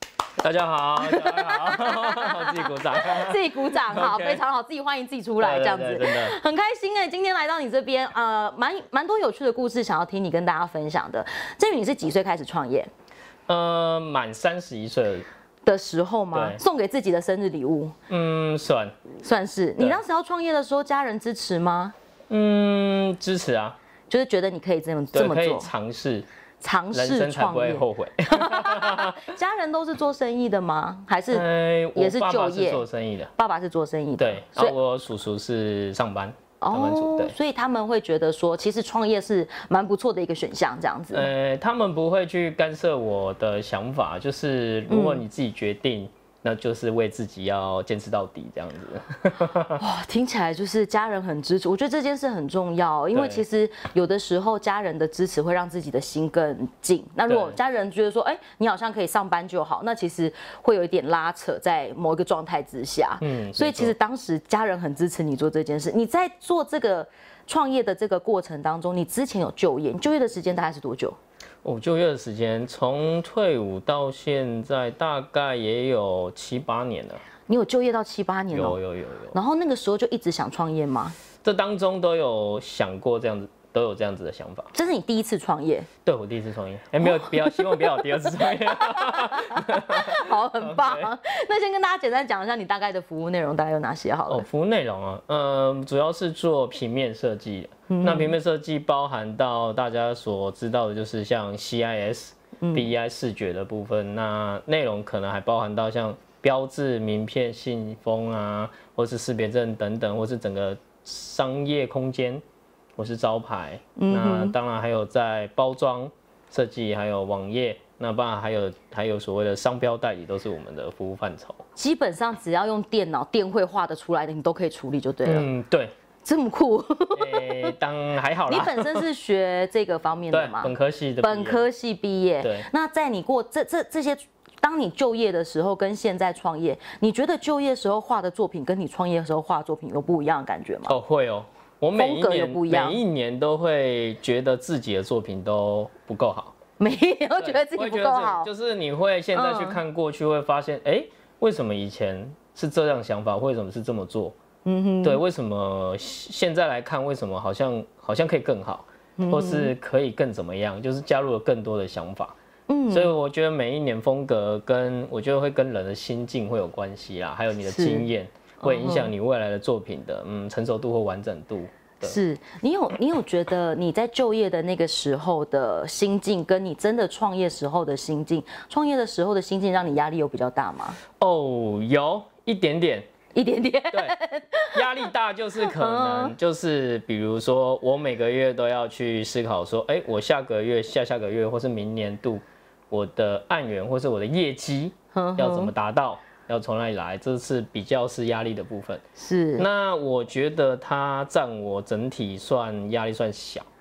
大家好，大家好，我自己鼓掌， 自己鼓掌好， OK 非常好，自己欢迎自己出来这样子对。对对真的。 很开心哎、今天来到你这边，呃，蛮蛮多有趣的故事想要听你跟大家分享的。振宇，你是几岁开始创业呃，满三十一岁，的时候吗？对送给自己的生日礼物？嗯，算，算是对你当时要创业的时候，家人支持吗？嗯，支持啊，就是觉得你可以这么这对，么可以做，尝试，尝人试生才创不会业。后悔。家人都是做生意的吗？还是哎也是我爸就爸业是做生意的，爸爸是做生意的？对，所然后以我叔叔是上班，上班族，哦对，。所以他们会觉得说，其实创业是蛮不错的一个选项，这样子。呃，他们不会去干涉我的想法，就是如果你自己决定，那就是为自己要坚持到底这样子。哇，听起来就是家人很支持，我觉得这件事很重要，因为对其实有的时候家人的支持会让自己的心更静。那如果对家人觉得说，哎、你好像可以上班就好，那其实会有一点拉扯在某一个状态之下。嗯所以没错其实当时家人很支持你做这件事。你在做这个创业的这个过程当中，你之前有就业，你就业的时间大概是多久？我就业的时间从退伍到现在大概也有七八年了，你有就业到七八年有哦、有有有，然后那个时候就一直想创业吗？这当中都有想过这样子，都有这样子的想法。这是你第一次创业，对我第一次创业，哎、没有，不要，希望不要有第二次创业。 好，很棒。那先跟大家简单讲一下你大概的服务内容大概有哪些好了。哦，服务内容啊，嗯，主要是做平面设计的。那平面设计包含到大家所知道的，就是像 CIS、BEI E 视觉的部分。那内容可能还包含到像标志、名片、信封啊，或是识别证等等，或是整个商业空间，或是招牌。那当然还有在包装设计，还有网页。那当然还有还有所谓的商标代理，都是我们的服务范畴。基本上只要用电脑电绘画的出来的，你都可以处理就对了。嗯，对。这么酷，诶、当还好 啦。你本身是学这个方面 对的吗？本科系的毕业本科系毕业。对那在你过这这这些，当你就业的时候跟现在创业，你觉得就业时候画的作品跟你创业的时候画的作品有不一样的感觉吗？哦会哦，我每一风格有年不一样每一年都会觉得自己的作品都不够好， 没有，觉得自己会不觉够得自己好。嗯就是你会现在去看过去，会发现哎、诶为什么以前是这样想法，为什么是这么做？嗯哼，对，为什么现在来看，为什么好像好像可以更好，嗯或是可以更怎么样？就是加入了更多的想法。嗯，所以我觉得每一年风格跟我觉得会跟人的心境会有关系啦，还有你的是嗯经验会影响你未来的作品的嗯成熟度或完整度。对是你有你有觉得你在就业的那个时候的心境，跟你真的创业时候的心境，创业的时候的心境让你压力有比较大吗？哦，有一点点，一点点。对，压力大就是可能就是比如说，我每个月都要去思考说，哎、我下个月、下下个月或是明年度我的案源或是我的业绩呵要怎么达到，要从哪里来，这是比较是压力的部分。是，那那我觉得它占我整体算压力算小，